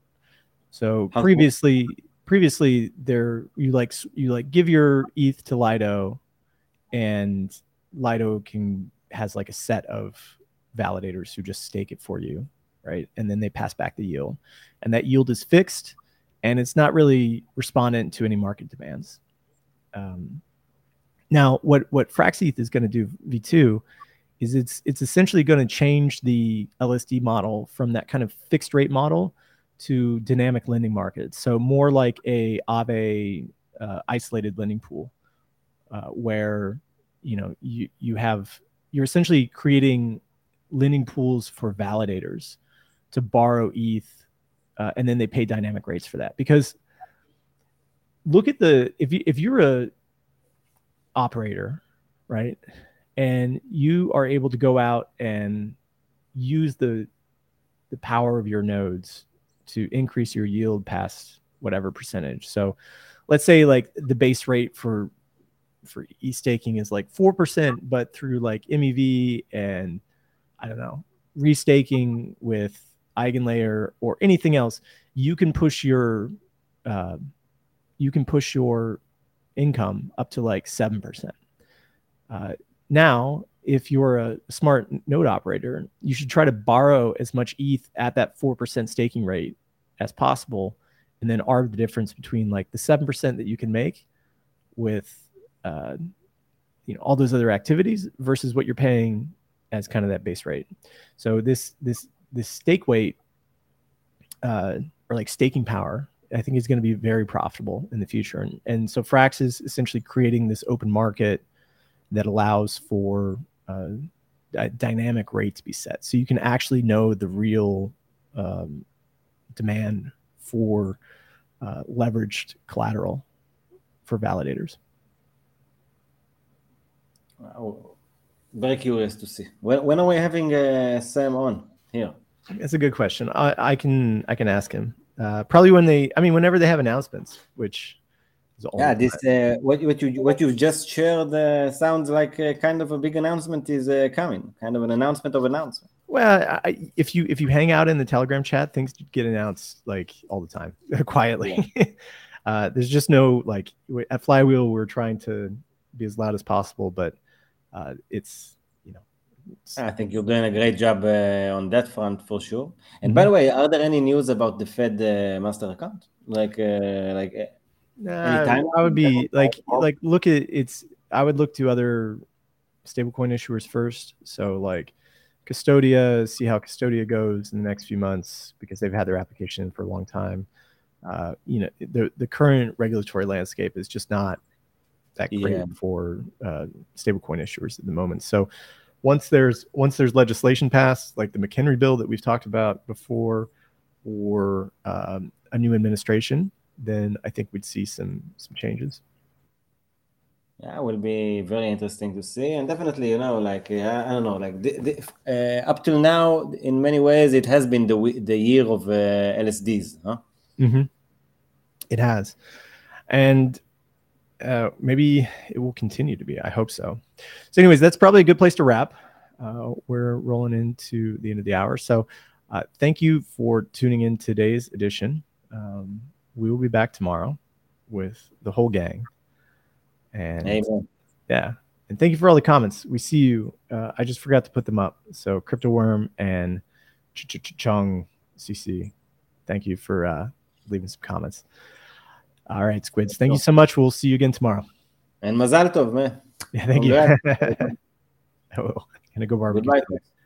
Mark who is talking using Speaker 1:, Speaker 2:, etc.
Speaker 1: So How previously, cool previously there you like you like give your ETH to Lido, and Lido can has like a set of validators who just stake it for you, right? And then they pass back the yield, and that yield is fixed, and it's not really respondent to any market demands. Um, now, what what FraxETH is going to do v2 is it's it's essentially going to change the LSD model from that kind of fixed rate model to dynamic lending markets. So more like a Aave uh, isolated lending pool, uh, where you know you you have you're essentially creating lending pools for validators to borrow ETH, uh, and then they pay dynamic rates for that. Because look at the if you if you're a operator, right, and you are able to go out and use the the power of your nodes to increase your yield past whatever percentage. So let's say like the base rate for for e-staking is like 4%, but through like MEV and I don't know, restaking with eigenlayer or anything else, you can push your uh, you can push your income up to like 7%. Uh, now, if you're a smart node operator, you should try to borrow as much ETH at that 4% staking rate as possible and then arb the difference between like the 7% that you can make with uh, you know all those other activities versus what you're paying as kind of that base rate so this this this stake weight uh, or like staking power i think is going to be very profitable in the future and, and so frax is essentially creating this open market that allows for uh, a dynamic rate to be set so you can actually know the real um, demand for uh, leveraged collateral for validators.
Speaker 2: Wow. Very curious to see. When, when are we having uh, Sam on here?
Speaker 1: That's a good question. I, I can I can ask him. Uh, probably when they, I mean, whenever they have announcements, which
Speaker 2: yeah, this uh, what what you what you've just shared uh, sounds like a kind of a big announcement is uh, coming, kind of an announcement of announcement.
Speaker 1: Well, I, if you if you hang out in the Telegram chat, things get announced like all the time, quietly. Yeah. uh, there's just no like at Flywheel, we're trying to be as loud as possible, but uh, it's you know.
Speaker 2: It's... I think you're doing a great job uh, on that front for sure. And mm-hmm. by the way, are there any news about the Fed uh, master account? Like uh, like. Uh,
Speaker 1: Anytime? I would be like like look at it's. I would look to other stablecoin issuers first. So like Custodia, see how Custodia goes in the next few months because they've had their application for a long time. Uh, you know, the the current regulatory landscape is just not that great yeah. for uh, stablecoin issuers at the moment. So once there's once there's legislation passed, like the McHenry bill that we've talked about before, or um, a new administration, then I think we'd see some some changes.
Speaker 2: Yeah it will be very interesting to see. And definitely you know like uh, i don't know like the, the, uh, up till now in many ways it has been the the year of uh, lsds huh?
Speaker 1: Mm-hmm. it has. And uh, maybe it will continue to be i hope so so anyways that's probably a good place to wrap uh, we're rolling into the end of the hour so uh, thank you for tuning in today's edition um, we will be back tomorrow with the whole gang and Amen. yeah, and thank you for all the comments. We see you. Uh, I just forgot to put them up. So Crypto Worm and Ch Chung CC, thank you for uh, leaving some comments. All right, Squids. Thank you so much. We'll see you again tomorrow.
Speaker 2: And Mazal Tov, man.
Speaker 1: Yeah, thank
Speaker 2: Congrats.
Speaker 1: you. oh, gonna go barbecue.
Speaker 2: Goodbye.